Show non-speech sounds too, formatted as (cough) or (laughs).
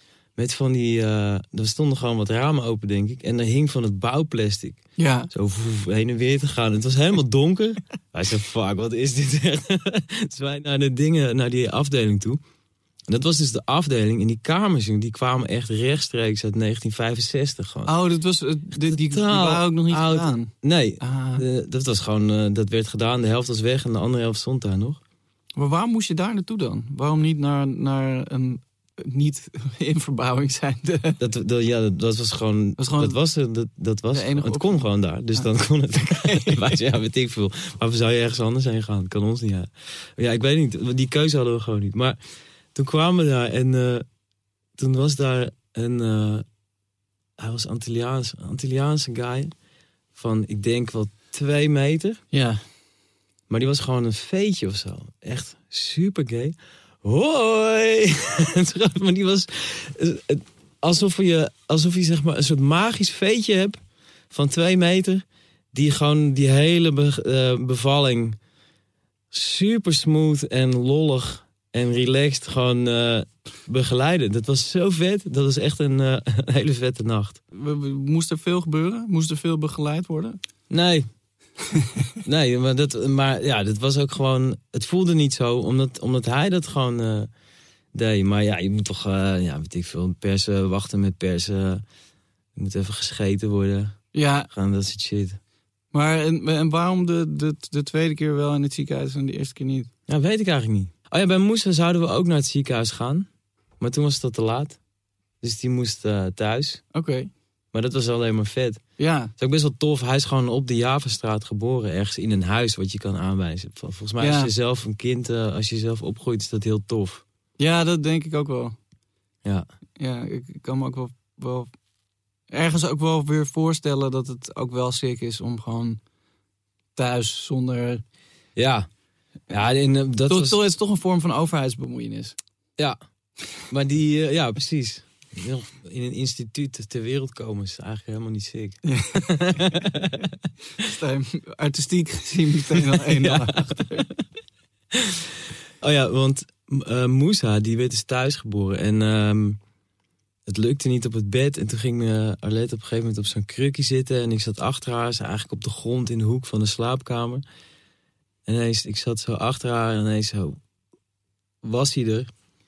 Met van die, eh, er stonden gewoon wat ramen open, denk ik. En er hing van het bouwplastic ja. zo voef, heen en weer te gaan. Het was helemaal donker. Hij zei, fuck, wat is dit echt? (laughs) dus wij naar de dingen, naar die afdeling toe. En dat was dus de afdeling. En die kamers, jongen, die kwamen echt rechtstreeks uit 1965 gewoon. Oh, dat was, eh, die, die, die Totaal waren ook nog niet oud. gedaan. Nee, Ah. eh, dat was gewoon, eh, dat werd gedaan. De helft was weg en de andere helft stond daar nog. Maar waarom moest je daar naartoe dan? Waarom niet naar, naar een niet (laughs) in verbouwing zijnde? Dat, dat, ja, dat, dat was gewoon, was gewoon dat was, er, dat, dat was de enige het optie. kon gewoon daar. Dus Ah. dan kon het. (laughs) (laughs) wij zeiden, ja, weet ik veel. Waarvoor zou je ergens anders heen gaan? Kan ons niet uit. Ja, ik weet niet. Die keuze hadden we gewoon niet. Maar toen kwamen we daar en eh, toen was daar een... eh, hij was Antilliaans, Antilliaanse guy van, ik denk wel twee meter. Ja. Maar die was gewoon een veetje of zo. Echt super gay. Hoi! (laughs) maar die was eh, eh, alsof je, alsof je zeg maar een soort magisch veetje hebt van twee meter. Die gewoon die hele be- eh, bevalling super smooth en lollig en relaxed gewoon eh begeleiden. Dat was zo vet. Dat was echt een, eh, (laughs) een hele vette nacht. We, we- moest er veel gebeuren? Moest er veel begeleid worden? Nee. (laughs) nee, maar, dat, maar ja, dat was ook gewoon. Het voelde niet zo, omdat, omdat hij dat gewoon eh, deed. Maar ja, je moet toch, eh, ja, weet ik veel, persen, wachten met persen. Je moet even gescheten worden. Ja, Gaan dat soort shit. maar en, en waarom de, de, de tweede keer wel in het ziekenhuis en de eerste keer niet? Nou, weet ik eigenlijk niet. Oh ja, bij Moesa zouden we ook naar het ziekenhuis gaan. Maar toen was dat te laat. Dus die moest eh, thuis. Oké, Maar dat was alleen maar vet. ja. Het is ook best wel tof. Hij is gewoon op de Javastraat geboren, ergens in een huis wat je kan aanwijzen. Vol- Volgens mij Ja. als je zelf een kind, eh, als je zelf opgroeit, is dat heel tof. Ja, dat denk ik ook wel. Ja. Ja, ik ik kan me ook wel, wel ergens ook wel weer voorstellen dat het ook wel sick is om gewoon thuis zonder. Ja. Ja, en, eh, dat Toch- was- toch- het is toch een vorm van overheidsbemoeienis. Ja, maar die, eh, ja, precies. Nog In een instituut ter wereld komen is eigenlijk helemaal niet sick. Sta je Artistiek gezien meteen wel één Ja. dag. Oh ja, want eh Moesa, die werd dus thuis geboren. En ehm, het lukte niet op het bed. En toen ging eh, Arlette op een gegeven moment op zo'n krukje zitten. En ik zat achter haar. Ze eigenlijk op de grond in de hoek van de slaapkamer. En ineens, ik zat zo achter haar. En ineens zo, was hij er.